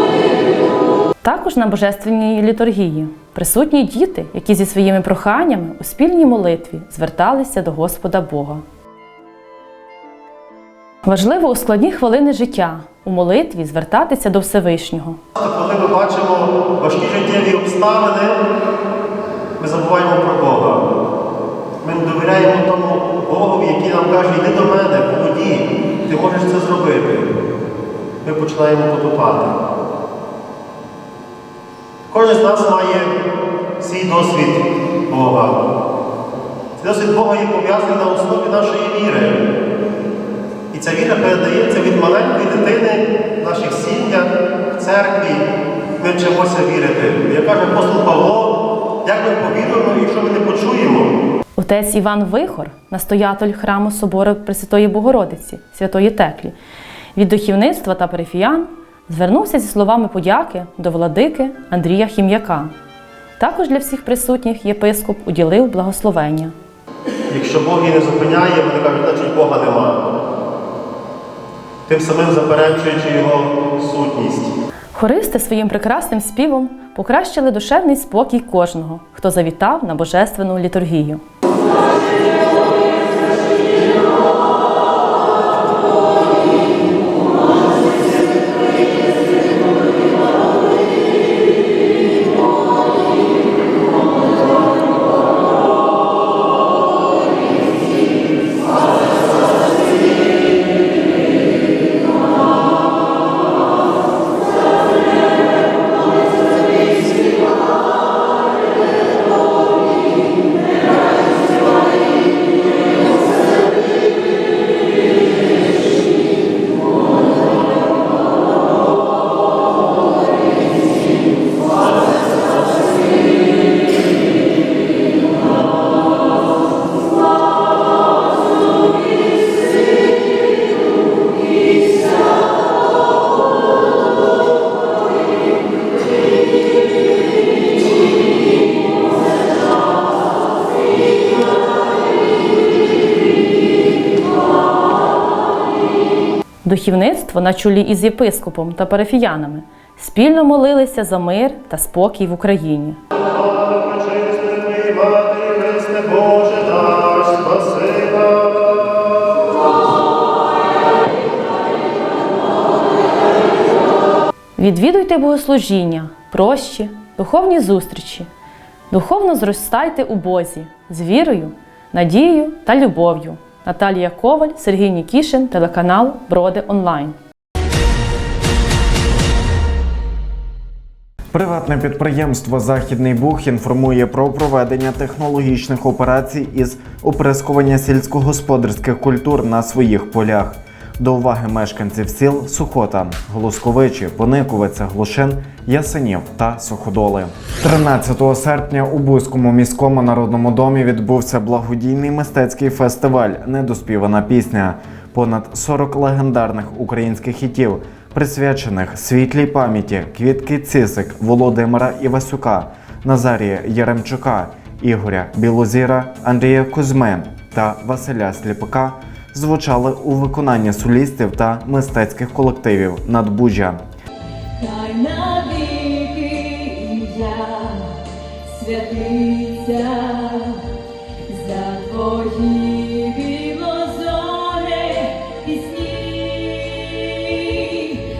Також на божественній літургії присутні діти, які зі своїми проханнями у спільній молитві зверталися до Господа Бога. Важливо у складні хвилини життя у молитві звертатися до Всевишнього. Коли ми бачимо важкі життєві обставини, ми забуваємо про Бога. Ми не довіряємо тому Богові, який нам каже, йди до мене, поводі, ти можеш це зробити. Ми починаємо потопати. Кожен з нас має свій досвід Бога. Цей досвід Бога є пов'язаний на основі нашої віри. І ця віра передається від маленької дитини в наших сім'ях, в церкві. Ми вчимося вірити. Як каже апостол Павло, як ми повіримо, якщо ми не почуємо. Отець Іван Вихор, настоятель храму собору Пресвятої Богородиці, Святої Теклі, від духовництва та парафіян звернувся зі словами подяки до владики Андрія Хім'яка. Також для всіх присутніх єпископ уділив благословення. Якщо Бог її не зупиняє, вони кажуть, значить Бога нема. Тим самим заперечуючи його сутність. Хористи своїм прекрасним співом покращили душевний спокій кожного, хто завітав на божественну літургію. Духівництво на чолі із єпископом та парафіянами спільно молилися за мир та спокій в Україні. Відвідуйте богослужіння, прощі, духовні зустрічі. Духовно зростайте у Бозі з вірою, надією та любов'ю. Наталія Коваль, Сергій Нікішин, телеканал Броди Онлайн. Приватне підприємство Західний Буг інформує про проведення технологічних операцій із оприскування сільськогосподарських культур на своїх полях. До уваги мешканців сіл Сухота, Голосковичі, Пониковиця, Глушин, Ясенів та Суходоли. 13 серпня у Бузькому міському народному домі відбувся благодійний мистецький фестиваль Недоспівана пісня. Понад 40 легендарних українських хітів, присвячених світлій пам'яті Квітки Цисик, Володимира Івасюка, Назарія Яремчука, Ігоря Білозіра, Андрія Кузьми та Василя Сліпака звучали у виконанні солістів та мистецьких колективів. Хай навіки за твої пісні.